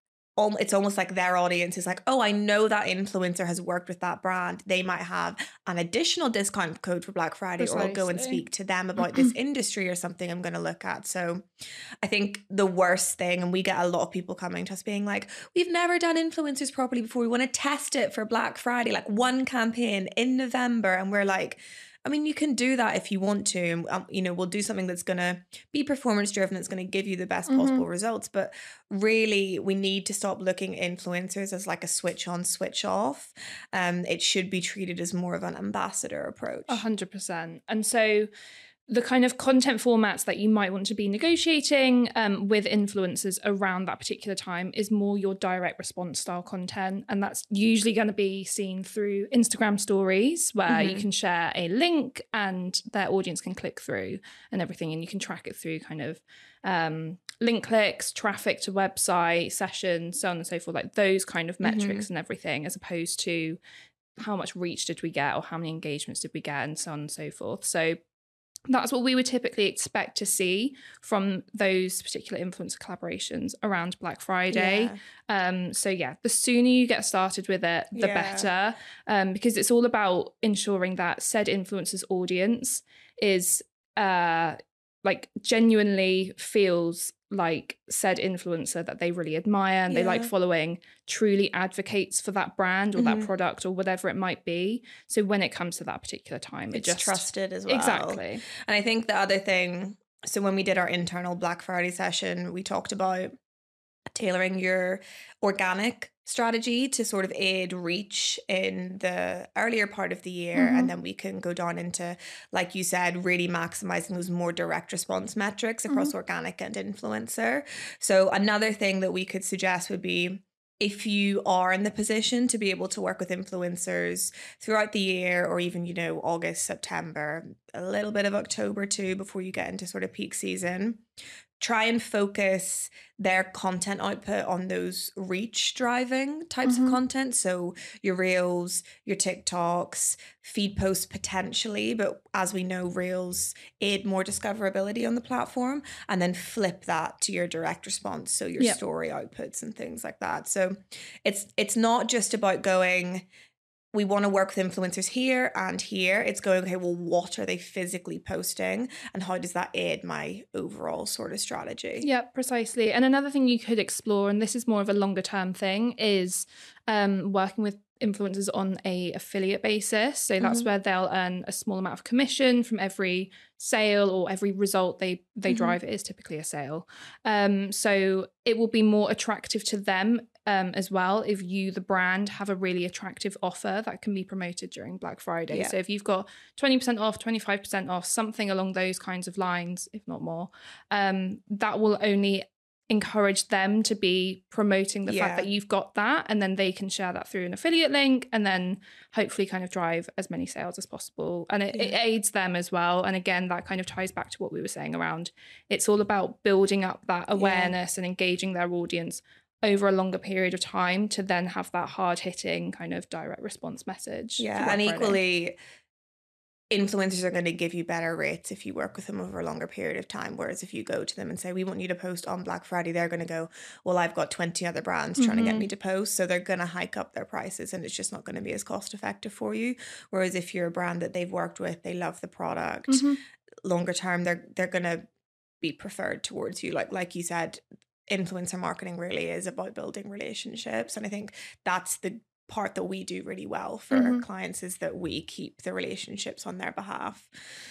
it's almost like their audience is like, oh, I know that influencer has worked with that brand. They might have an additional discount code for Black Friday, or I'll go and speak to them about this industry or something I'm going to look at. So I think the worst thing, and we get a lot of people coming to us being like, we've never done influencers properly before. We want to test it for Black Friday, like one campaign in November. And we're like, I mean, you can do that if you want to. Um, you know, we'll do something that's going to be performance driven, that's going to give you the best possible Mhm. results. But really, we need to stop looking at influencers as like a switch on, switch off. Um, it should be treated as more of an ambassador approach. A hundred percent. And so the kind of content formats that you might want to be negotiating um, with influencers around that particular time is more your direct response style content. And that's usually going to be seen through Instagram stories, where you Mhm. can share a link and their audience can click through and everything. And you can track it through kind of um, link clicks, traffic to website, sessions, so on and so forth, like those kind of metrics and everything, as opposed to how much reach did we get or how many engagements did we get and so on and so forth. So that's what we would typically expect to see from those particular influencer collaborations around Black Friday. Yeah. Um, so yeah, the sooner you get started with it, the Yeah. better, um, because it's all about ensuring that said influencer's audience is uh, like genuinely feels like said influencer that they really admire and they like following truly advocates for that brand or that Mhm. product or whatever it might be. So when it comes to that particular time, it It's just trusted as well. exactly. And I think the other thing, so when we did our internal Black Friday session, we talked about tailoring your organic strategy to sort of aid reach in the earlier part of the year. Mhm. And then we can go down into, like you said, really maximizing those more direct response metrics across organic and influencer. So another thing that we could suggest would be if you are in the position to be able to work with influencers throughout the year or even you know august september a little bit of october too before you get into sort of peak season try and focus their content output on those reach driving types Mhm. of content so your reels your tiktoks feed posts potentially but as we know reels aid more discoverability on the platform and then flip that to your direct response so your Yep. story outputs and things like that so it's it's not just about going we want to work with influencers here and here. It's going, okay, well, what are they physically posting and how does that aid my overall sort of strategy? Yeah, precisely. And another thing you could explore, and this is more of a longer term thing, is um, working with influencers on a affiliate basis. So that's Mhm. where they'll earn a small amount of commission from every sale or every result they they Mhm. drive. It is typically a sale. Um, so it will be more attractive to them um, as well if you, the brand, have a really attractive offer that can be promoted during Black Friday. Yeah. So if you've got 20% off, 25% off, something along those kinds of lines, if not more, um, that will only encourage them to be promoting the Yeah. fact that you've got that and then they can share that through an affiliate link and then hopefully kind of drive as many sales as possible and it, it aids them as well and again that kind of ties back to what we were saying around it's all about building up that awareness and engaging their audience over a longer period of time to then have that hard hitting kind of direct response message Yeah. And equally, influencers are going to give you better rates if you work with them over a longer period of time. Whereas if you go to them and say, we want you to post on Black Friday, they're going to go, well, I've got 20 other brands trying to get me to post. So they're going to hike up their prices and it's just not going to be as cost effective for you. Whereas if you're a brand that they've worked with, they love the product, Mhm. longer term, they're, they're going to be preferred towards you. Like, like you said, influencer marketing really is about building relationships. And I think that's the part that we do really well for our Mhm. clients is that we keep the relationships on their behalf.